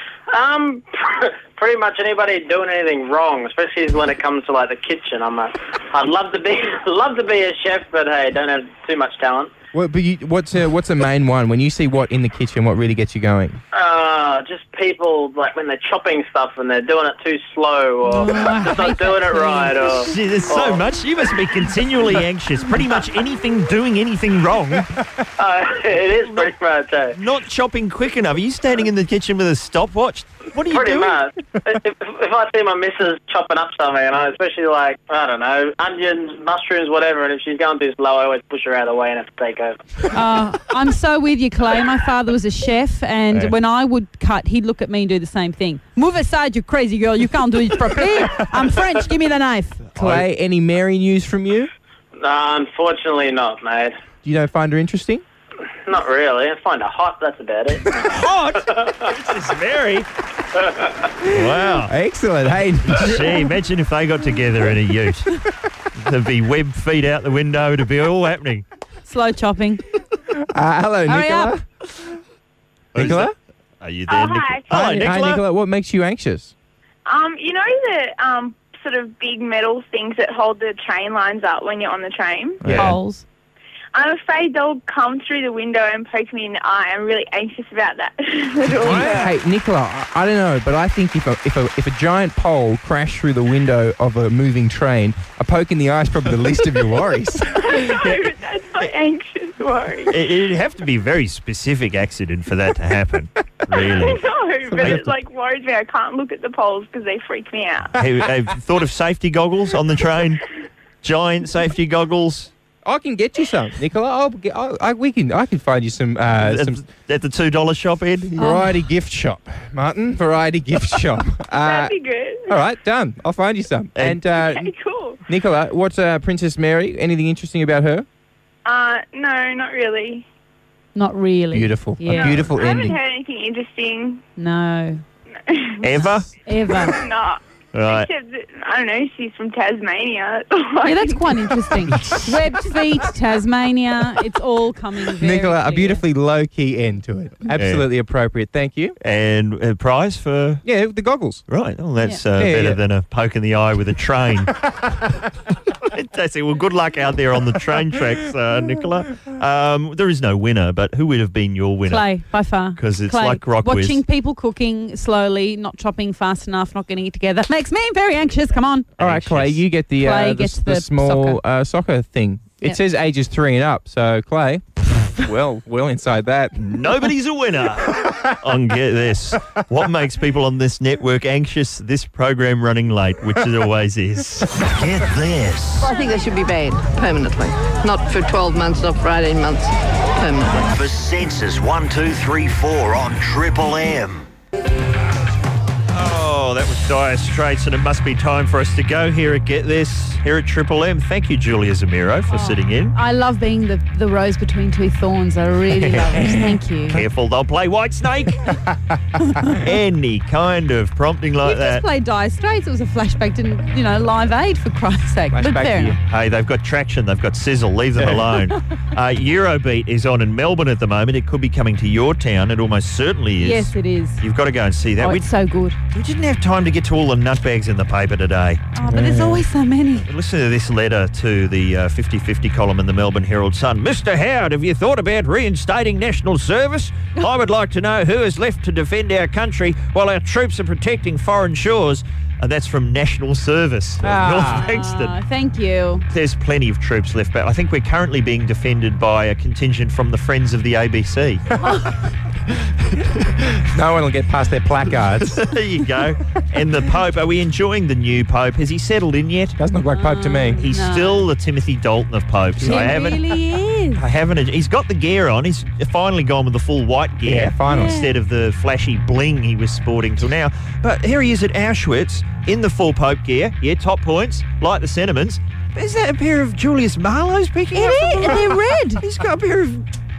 Um, pretty much anybody doing anything wrong, especially when it comes to like the kitchen. I'm a, I'd love to be, love to be a chef, but hey, don't have too much talent. What, but you, what's uh, what's the main one? When you see what in the kitchen, what really gets you going? Uh, just people like when they're chopping stuff and they're doing it too slow, or just not doing it right, or Gee, there's so Oh. much. You must be continually anxious. Pretty much anything doing anything wrong, uh, it is pretty much. Uh, not chopping quick enough. Are you standing in the kitchen with a stopwatch? What are you Pretty doing? much. if, if I see my missus chopping up something, and I especially like, I don't know, onions, mushrooms, whatever, and if she's going too slow, I always push her out of the way and have to take over. Oh, I'm so with you, Clay. My father was a chef, and Yeah. when I would cut, he'd look at me and do the same thing. Move aside, you crazy girl. You can't do it properly. I'm French. Give me the knife. Clay, any Mary news from you? No, unfortunately not, mate. You don't find her interesting? Not really. I find her hot, that's about it. Hot. This is Mary. Wow. Excellent. Hey, Gee, imagine if they got together in a ute. There'd be web feet out the window. It'd be all happening. Slow chopping. uh, hello, Hurry Nicola. up. Who's Nicola? that? Are you there, Oh, Nicola? hi. Hello, hi, Nicola. hi, Nicola. What makes you anxious? Um, you know the um sort of big metal things that hold the train lines up when you're on the train. Holes. I'm afraid they'll come through the window and poke me in the eye. I'm really anxious about that. Hey, Nicola, I, I don't know, but I think if a, if, a, if a giant pole crashed through the window of a moving train, a poke in the eye is probably the least of your worries. That's my anxious worry. It, it'd have to be a very specific accident for that to happen, really. No, but have it to- like worries me. I can't look at the poles because they freak me out. Uh, Have, have thought of safety goggles on the train? Giant safety goggles I can get you some, Nicola. I'll get, I, I, we can, I can find you some, uh, at, some at the two dollar shop, Ed. variety gift shop, Martin. Variety gift shop. Uh, That'd be good. all right, done. I'll find you some. And uh, Okay, cool. Nicola, what's uh, Princess Mary? Anything interesting about her? Uh, no, not really. Not really. Beautiful. Yeah. A beautiful I haven't ending. heard anything interesting. No. Ever? Ever. Uh, Nah. Right. Except that, I don't know. She's from Tasmania. Yeah, that's quite interesting. Webbed feet, Tasmania. It's all coming. Very Nicola, a clear. beautifully low key end to it. Absolutely appropriate. Thank you. And a prize for Yeah, the goggles. right. Well, that's uh, Yeah, better yeah. than a poke in the eye with a train. Fantastic. Well, good luck out there on the train tracks, uh, Nicola. Um, there is no winner, but who would have been your winner? Clay, by far. 'Cause it's Clay. like rock whiz. Watching people cooking slowly, not chopping fast enough, not getting it together makes me very anxious. Come on. All right, Clay, Anxious. you get the, uh, Clay the, gets the the small soccer. Uh, soccer thing. It Yep. says ages three and up. So, Clay, well, well inside that. Nobody's a winner. on get this. What makes people on this network anxious? This program running late, which it always is. Get this. I think they should be banned permanently, not for 12 months, not for 18 months, permanently. For Census 1234 on Triple M. Oh, that was Dire Straits, and it must be time for us to go here at Get This. here at Triple M. Thank you, Julia Zamiro, Oh. for sitting in. I love being the, the rose between two thorns. I really love it. Thank you. You Careful, they'll play White Snake. Any kind of prompting like just that. played Dire Straits. It was a flashback to, you know, Live Aid, for Christ's sake. but Flashback fair to you. enough. Hey, they've got traction. They've got sizzle. Leave them alone. Uh, Eurobeat is on in Melbourne at the moment. It could be coming to your town. It almost certainly is. Yes, it is. You've got to go and see that. Oh, we, it's so good. we didn't have time to get to all the nutbags in the paper today. Oh, but there's always so many. Listen to this letter to the uh, 50-50 column in the Melbourne Herald Sun. Mr Howard, have you thought about reinstating national service? I would like to know who is left to defend our country while our troops are protecting foreign shores. And that's from National Service, uh, North Frankston. Ah, thank you. There's plenty of troops left back. I think we're currently being defended by a contingent from the Friends of the ABC. No one will get past their placards. there you go. And the Pope, are we enjoying the new Pope? Has he settled in yet? Doesn't look like Pope to me. He's No. still the Timothy Dalton of Popes. I It haven't really is. I haven't. He's got the gear on. He's finally gone with the full white gear. Yeah, finally. Instead of the flashy bling he was sporting till now. But here he is at Auschwitz in the full Pope gear. Yeah, top points, like the sentiments. But is that a pair of Julius Marlowe's picking up? It from is. the- They're red. He's got a pair of